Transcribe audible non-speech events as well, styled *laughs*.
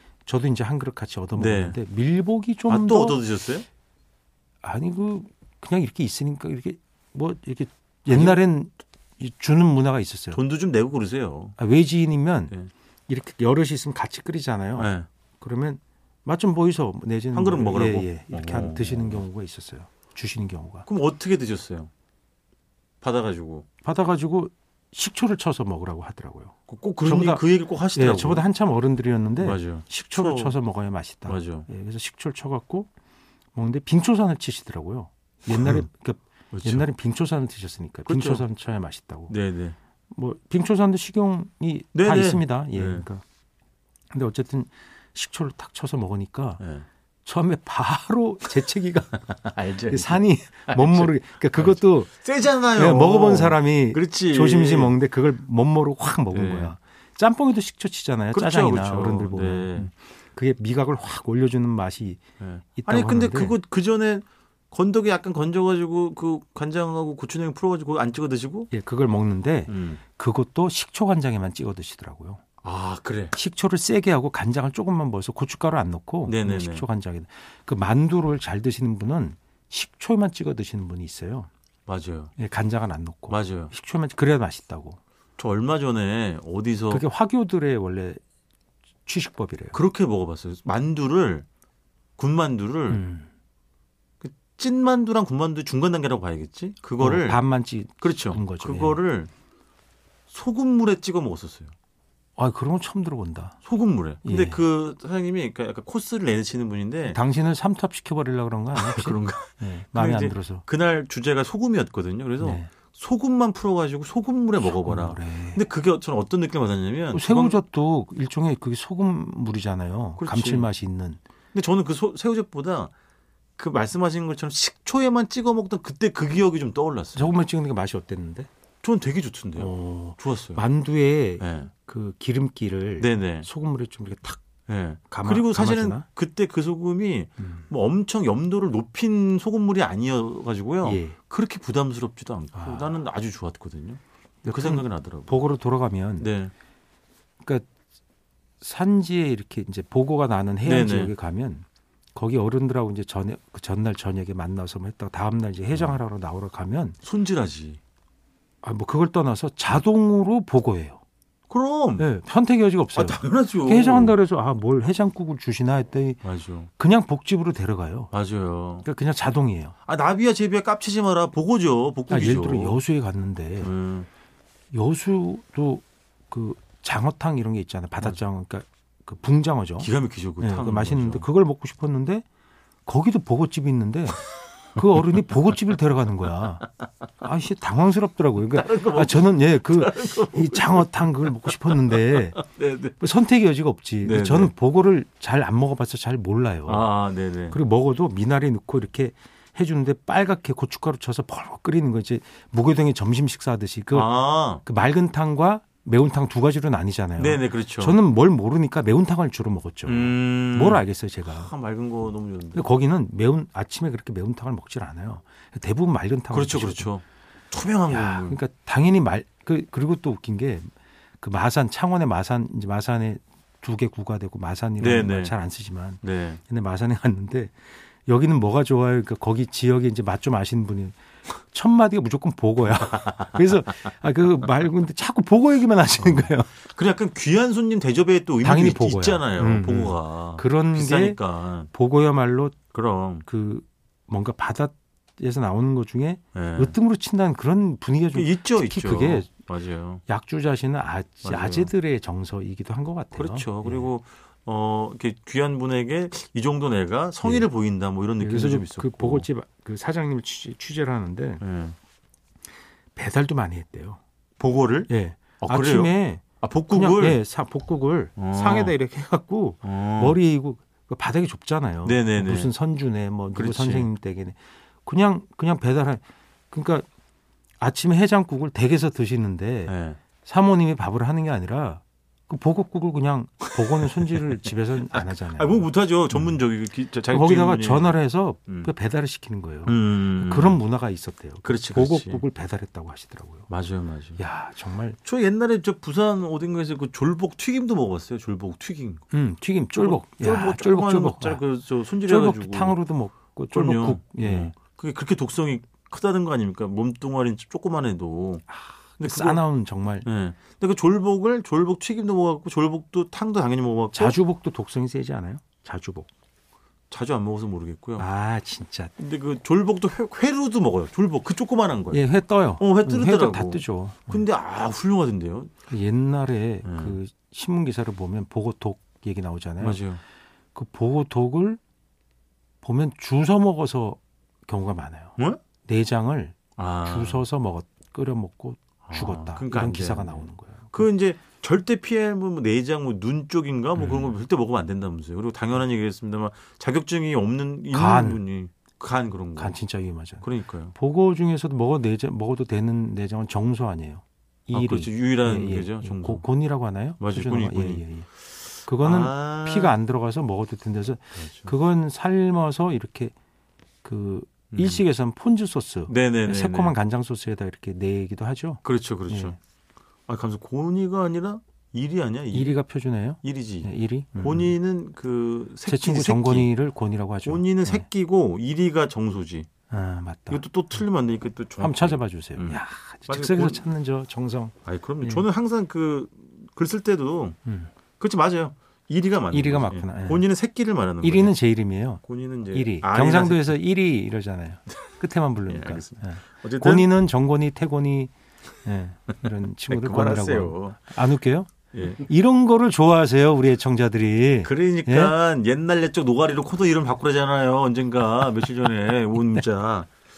저도 이제 한 그릇 같이 얻어 먹었는데 밀복이 좀 아, 더 또 얻어 드셨어요? 아니 그 그냥 이렇게 있으니까 이렇게 뭐 이렇게 옛날엔 이 주는 문화가 있었어요. 돈도 좀 내고 그러세요. 아, 외지인이면 네. 이렇게 여럿이 있으면 같이 끓이잖아요. 네. 그러면 맛 좀 보이소 내지는 한 그릇 뭐, 먹으라고? 예, 예. 이렇게 어. 한 드시는 경우가 있었어요. 주시는 경우가 그럼 어떻게 드셨어요? 받아가지고 받아가지고 식초를 쳐서 먹으라고 하더라고요. 꼭 그런 저보다- 얘기- 그 얘기를 꼭 예, 하시더라고요. 저보다 한참 어른들이었는데 맞아요. 식초를 초- 쳐서 먹어야 맛있다. 맞아요. 예, 그래서 식초를 쳐갖고 먹는데 빙초산을 치시더라고요. 옛날에 그 그렇죠. 옛날에 빙초산을 드셨으니까 그렇죠. 빙초산 쳐야 맛있다고. 네네. 뭐 빙초산도 식용이 다 네네. 있습니다. 예, 네. 그러니까 근데 어쨌든 식초를 탁 쳐서 먹으니까 네. 처음에 바로 *laughs* 재채기가 알죠. 산이 못 모르게 그러니까 네. 그것도 아, 그렇죠. 세잖아요. 예, 먹어본 사람이 그렇지. 조심히 먹는데 그걸 못 모르고 확 먹은 네. 거야. 짬뽕에도 식초 치잖아요. 그렇죠, 짜장이나 그렇죠. 어른들 보면 네. 음. 그게 미각을 확 올려주는 맛이 네. 있다고 아니 근데 하는데 그거 그 전에 건더기 약간 건져가지고 그 간장하고 고추냉이 풀어가지고 안 찍어 드시고. 예, 그걸 먹는데 음. 그것도 식초 간장에만 찍어 드시더라고요. 아 그래. 식초를 세게 하고 간장을 조금만 넣어서 고춧가루 안 넣고 네네네. 식초 간장에 그 만두를 잘 드시는 분은 식초에만 찍어 드시는 분이 있어요. 맞아요. 예, 간장은 안 넣고 맞아요. 식초만 그래야 맛있다고. 저 얼마 전에 어디서 그게 화교들의 원래 취식법이래요. 그렇게 먹어봤어요. 만두를 군만두를 음. 찐만두랑 군만두 중간 단계라고 봐야겠지. 그거를 어, 반만 찌. 그렇죠. 은 거죠. 그거를 소금물에 찍어 먹었었어요. 아 그런 건 처음 들어본다. 소금물에. 근데 예. 그 사장님이 그 약간 코스를 내시는 분인데 당신을 삼탑 시켜버리려 그런 거 *laughs* 아니야? 그런가. 예, 마음에 안 이제 들어서. 그날 주제가 소금이었거든요. 그래서 네. 음, 소금만 풀어가지고 소금물에 먹어봐라. 그래. 근데 그게 저는 어떤 느낌을 받았냐면 주방- 새우젓도 뭐 일종의 그게 소금물이잖아요. 그렇지. 감칠맛이 있는. 근데 저는 그 소- 새우젓보다 그 말씀하신 것처럼 식초에만 찍어 먹던 그때 그 기억이 좀 떠올랐어요. 저것만 찍는 게 맛이 어땠는데? 저는 되게 좋던데요. 어, 좋았어요. 만두에 네. 그 기름기를 네네. 소금물에 좀 이렇게 탁. 예. 감아- 그리고 사실은 감아주나? 그때 그 소금이 음. 뭐 엄청 염도를 높인 소금물이 아니어가지고요. 예. 그렇게 부담스럽지도 않고 아. 나는 아주 좋았거든요. 그 그 생각이 나더라고요. 보고로 돌아가면 네. 그러니까 산지에 이렇게 이제 보고가 나는 해안 네네. 지역에 가면 거기 어른들하고 이제 전에 그 전날 저녁에 만나서 뭐 했다가 다음 날 이제 해장하러 나오러 가면 손질하지. 아 뭐 그걸 떠나서 자동으로 보고해요. 그럼. 예, 선택 여지가 아, 없어요. 당연하죠. 이렇게 해장한다 그래서 아 뭘 해장국을 주시나 했더니 맞아. 그냥 복집으로 데려가요. 맞아요. 그러니까 그냥 자동이에요. 아, 나비야, 제비야 깝치지 마라. 보고죠. 아, 복국이죠. 예를 들어 여수에 갔는데 음. 여수도 그 장어탕 이런 게 있잖아요. 바닷장어, 그러니까 그 붕장어죠. 기가 막히죠. 그 예, 탕. 그 맛있는데 그걸 먹고 싶었는데 거기도 보고집이 있는데 그 어른이 보고집을 데려가는 거야. 아씨 당황스럽더라고요. 그러니까 아, 저는 예그이 장어탕 그걸 먹고 싶었는데 네네. 뭐 선택의 여지가 없지. 네, 저는 네. 보고를 잘 안 먹어봐서 잘 몰라요. 아, 네네. 그리고 먹어도 미나리 넣고 이렇게 해주는데 빨갛게 고춧가루 쳐서 벌벅 끓이는 거지 무교동의 점심 식사하듯이 그, 아, 그 맑은 탕과 매운탕 두 가지로 나뉘잖아요. 네네, 그렇죠. 저는 뭘 모르니까 매운탕을 주로 먹었죠. 음. 뭘 알겠어요 제가. 아, 맑은 거 너무 좋은데. 근데 거기는 매운 아침에 그렇게 매운탕을 먹질 않아요. 대부분 맑은 탕을 그렇죠, 음. 드시거든요. 그렇죠. 투명한 야, 거. 그러니까 당연히 말그 그리고 또 웃긴 게 그 마산 창원의 마산 이제 마산에 두 개 구가되고 네, 마산이라는 네. 말 잘 안 쓰지만 네. 근데 마산에 갔는데 여기는 뭐가 좋아요? 그러니까 거기 지역에 이제 맛 좀 아시는 분이 첫 마디가 무조건 보고야. *laughs* 그래서 아그 말고 근데 자꾸 보고 얘기만 하시는 거예요. 그래 약간 귀한 손님 대접에 또 의미가 당연히 있, 보고야. 있잖아요. 음, 음. 보고가. 그런 게 어, 비싸니까. 보고야말로 그럼. 그 뭔가 바닷에서 나오는 것 중에 예. 으뜸으로 친다는 그런 분위기가 좀 있죠, 특히 있죠. 그게 맞아요. 약주자신은 아, 맞아요. 재들의 정서이기도 한 것 같아요. 예. 그렇죠. 그리고 어 이렇게 귀한 분에게 이 정도 내가 성의를 보인다 뭐 이런 예. 느낌도 그래서 좀 좀 있었고. 그 보고집 그 사장님을 취재, 를 하는데 예. 배달도 많이 했대요. 보고를. 예. 아, 그래요? 아침에 아 그냥 복국을. 예, 사, 복국을 어. 상에다 이렇게 해갖고 어. 머리이고 그 바닥이 좁잖아요. 네네네. 무슨 선주네 뭐 누구 그렇지. 선생님 댁에네 그냥 그냥 배달한 그러니까 아침에 해장국을 댁에서 드시는데 예. 사모님이 밥을 하는 게 아니라 그 보급국을 그냥 *laughs* 보고는 손질을 집에서 안 하잖아요. 아뭐 못하죠. 전문적이 그 기- 자- 자격증 거기다가 분이. 전화를 해서 음. 그 배달을 시키는 거예요. 음. 그런 문화가 있었대요. 그렇지, 그렇지. 보급국을 예. 배달했다고 하시더라고요. 맞아요, 맞아요. 야 정말 저 옛날에 저 부산 어딘가에서 그 졸복 튀김도 먹었어요. 졸복 튀김. 음, 튀김 쫄복, 야, 쫄복 뭐 쫄복, 쫄복, 아, 그저 손질해가지고 쫄복 탕으로도 먹고 그럼요. 쫄복국, 예, 어. 그게 그렇게 독성이 크다는 거 아닙니까? 몸뚱아리 조그만 해도. 근데 그거- 아, 싸나운 정말 예. 근데 그 졸복을 졸복 튀김도 먹었고 졸복도 탕도 당연히 먹었고 자주복도 독성이 세지 않아요? 자주복. 자주 안 먹어서 모르겠고요. 아 진짜. 근데 그 졸복도 회, 루도 먹어요. 졸복 그 조그만한 거예요. 예, 회 떠요. 어, 회 음, 뜨더라고. 회도 다 뜨죠. 근데 아 훌륭하던데요. 그 옛날에 음. 그 신문 기사를 보면 보고독 얘기 나오잖아요. 맞아요. 그 보고독을 보면 주워 먹어서 경우가 많아요. 뭐? 내장을 아. 주워서 먹었 끓여 먹고 아, 죽었다. 그러니까 안 이런 돼요. 기사가 나오는 거예요. 그 이제 절대 피해 뭐 내장 뭐 눈 쪽인가 뭐 그런 음. 거 절대 먹으면 안 된다면서요. 그리고 당연한 얘기겠습니다만 자격증이 없는 있는 간. 분이 간 그런 거. 간 진짜 위험하잖아요. 그러니까요. 보고 중에서도 먹어 내장 먹어도 되는 내장은 정소 아니에요. 아, 이리. 그렇죠. 유일한 예, 예, 거죠. 예. 정보. 고- 곤이라고 하나요? 맞아요. 곤이, 표준어가? 곤이. 예, 예, 예. 그거는 아, 피가 안 들어가서 먹어도 된다서 그렇죠. 그건 삶아서 이렇게 그 음. 일식에서는 폰즈 소스 네네네. 새콤한 간장 소스에다 이렇게 내기도 하죠. 그렇죠, 그렇죠. 예. 아, 감사. 고니가 아니라 일이 아니야? 일. 이리가 예. 표준해요. 일이지. 네, 이리. 음. 고니는 그 새끼. 제 친구 정건이를 곤이라고 하죠. 고니는 네. 새끼고 이리가 정소지. 아 맞다. 이것도 또 틀리면 안 되니까 또 정. 한번 찾아봐 주세요. 음. 야 맞아요. 즉석에서 곤- 찾는 저 정성. 아니 그럼요. 예. 저는 항상 그 글 쓸 때도 음. 그렇지 맞아요. 1위가 맞는 거죠. 1위가 맞구나. 예. 예. 본인은 새끼를 말하는 거예요. 1위는 제 이름이에요. 본인은 이제 1위. 예. 아리나 경상도에서 1위 이러잖아요. 끝에만 부르니까. 알겠습니다. 예. 새끼. 어쨌든 네, 권위는 정권이 태권이 예, *laughs* 이런 친구들 권위라고. 하고. 네. 그만하세요. 안 웃겨요? 예. 이런 거를 좋아하세요 우리 애청자들이. 그러니까 옛날 옛적 노가리로 코드 이름 바꾸라잖아요. 언젠가 며칠 *laughs* 전에 온 문자.